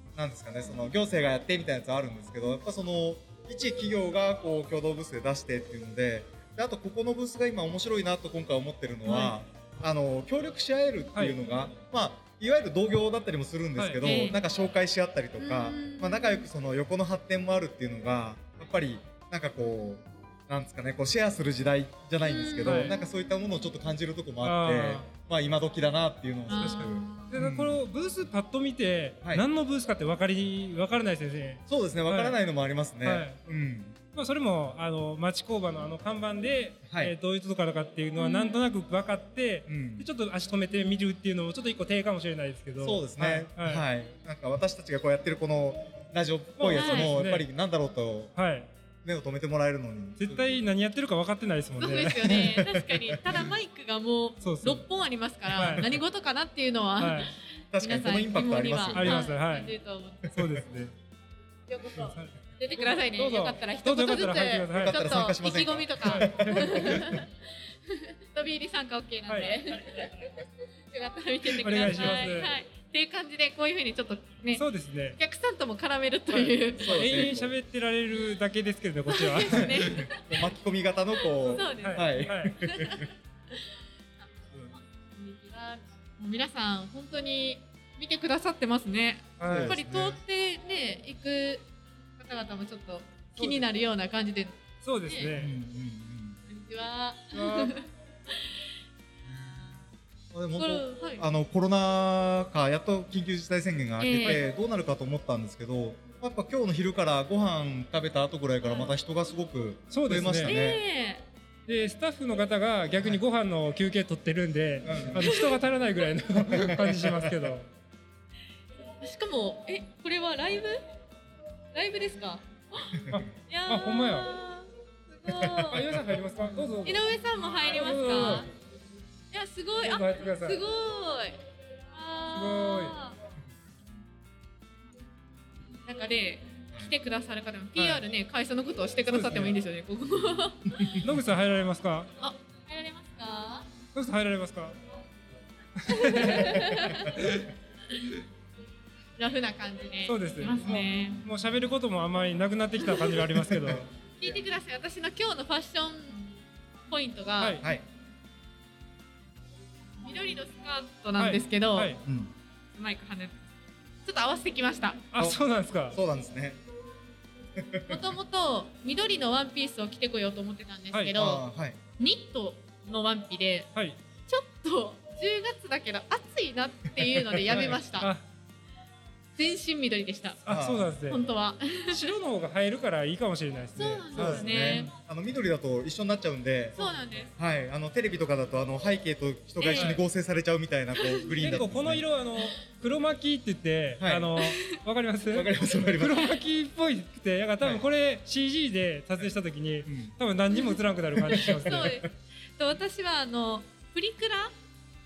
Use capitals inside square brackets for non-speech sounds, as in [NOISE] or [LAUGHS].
なんですかねその行政がやってみたいなやつあるんですけどやっぱその一企業がこう共同ブースで出してっていうのでであとここのブースが今面白いなと今回思ってるのは、はあの協力し合えるっていうのが、はいい、まあいわゆる同業だったりもするんですけど、はいええなんか紹介し合ったりとかうん、まあ、仲良くその横の発展もあるっていうのがやっぱりなんかこうなんですかねこうシェアする時代じゃないんですけど、うんはいなんかそういったものをちょっと感じるとこもあってあーまあ今時だなっていうのを少しあーで、うんこのブースパッと見て、はい何のブースかって分かり分からないですよね。そうですね、わからないのもありますね。はいうん。まあそれもあの町工場のあの看板で、はいえーどういうとこからかっていうのはなんとなく分かって、うんでちょっと足止めてみるっていうのもちょっと一個手かもしれないですけど。そうですね、は。はいい、はい。なんか私たちがこうやってるこのラジオっぽいやつはいも、やっぱりなんだろうとはい目を留めてもらえるのに。絶対何やってるか分かってないですもんそうでね。すよね。確かに。ただマイクがもうそうそう六本ありますかはら、い何事かなっていうのははい。確かにこのインパクトありますよありね。ますはい感じると思うそうですね。ようこそ出てくださいね。どうぞよかったら一言ずつ、どうぞちょよかったら入ってくだっさいとよかったら参加し意ませ気んか込みとか、 [LAUGHS] 飛び入り参加 OK なんで、はいよかったら見ててくお願だいしさまい。すはい。っていう感じでこういうふうにちょっとね、そうですねお。客さんとも絡めるという、そう永遠ですね。喋ってられるだけですけどねこ [LAUGHS] っちは。はね、巻き込み型のこう。そうですね。はいはい。こんにちはもう皆さん本当に見てくださってますね。はいやっぱり通ってね行く方々もちょっと気になるような感じで。そうですうんね。こんにちは。あうんうん。でもこれ本はい当あのコロナ禍やっと緊急事態宣言が明けて、どうなるかと思ったんですけど、やっぱ今日の昼からご飯食べた後ぐらいからまた人がすごくそ増うでえすねましたね。ねでスタッフの方が逆にご飯の休憩取ってるんで、うんあの人が足らないぐらいの [LAUGHS] 感じしますけど。えしかもえこれはライブライブです [LAUGHS] かあいやーあほんまやす [LAUGHS] ごあ、い岩さん入りますか。どうぞどうぞ。井上さんも入りますどうぞどうかぞいやすごいどあうぞ入ってくださいすごいあーなんかね来てくださる方も PR ね、会社のことをしてくださってもいいんですよねここ野口さん入られますか。あ入られますか野口さん入られますか。ラフな感じでそうですいますねもう喋ることもあんまりなくなってきた感じがありますけど。聞いてください私の今日のファッションポイントが、はいはい。緑のスカートなんですけど、はい、うん。マイク跳ねちょっと合わせてきましたあそうなんですかそうなんですね。もともと緑のワンピースを着てこようと思ってたんですけど、あーはい。ニットのワンピではいちょっと10月だけど暑いなっていうのでやめましたあ全身緑でしたああそうなんですね本当は白の方が入るからいいかもしれないですねそうなんですね。あの緑だと一緒になっちゃうんで。そうなんですはい、あのテレビとかだとあの背景と人が一緒に合成されちゃうみたいなこうグリーンだ結と、構この色あの黒巻きって言って、はいあのわかりますわかりますわかります黒。巻きっぽいくてだから多は分いこれ CG で撮影した時にうん多分何にも映らなくなる感じしますねそうです。と私はあのプリクラ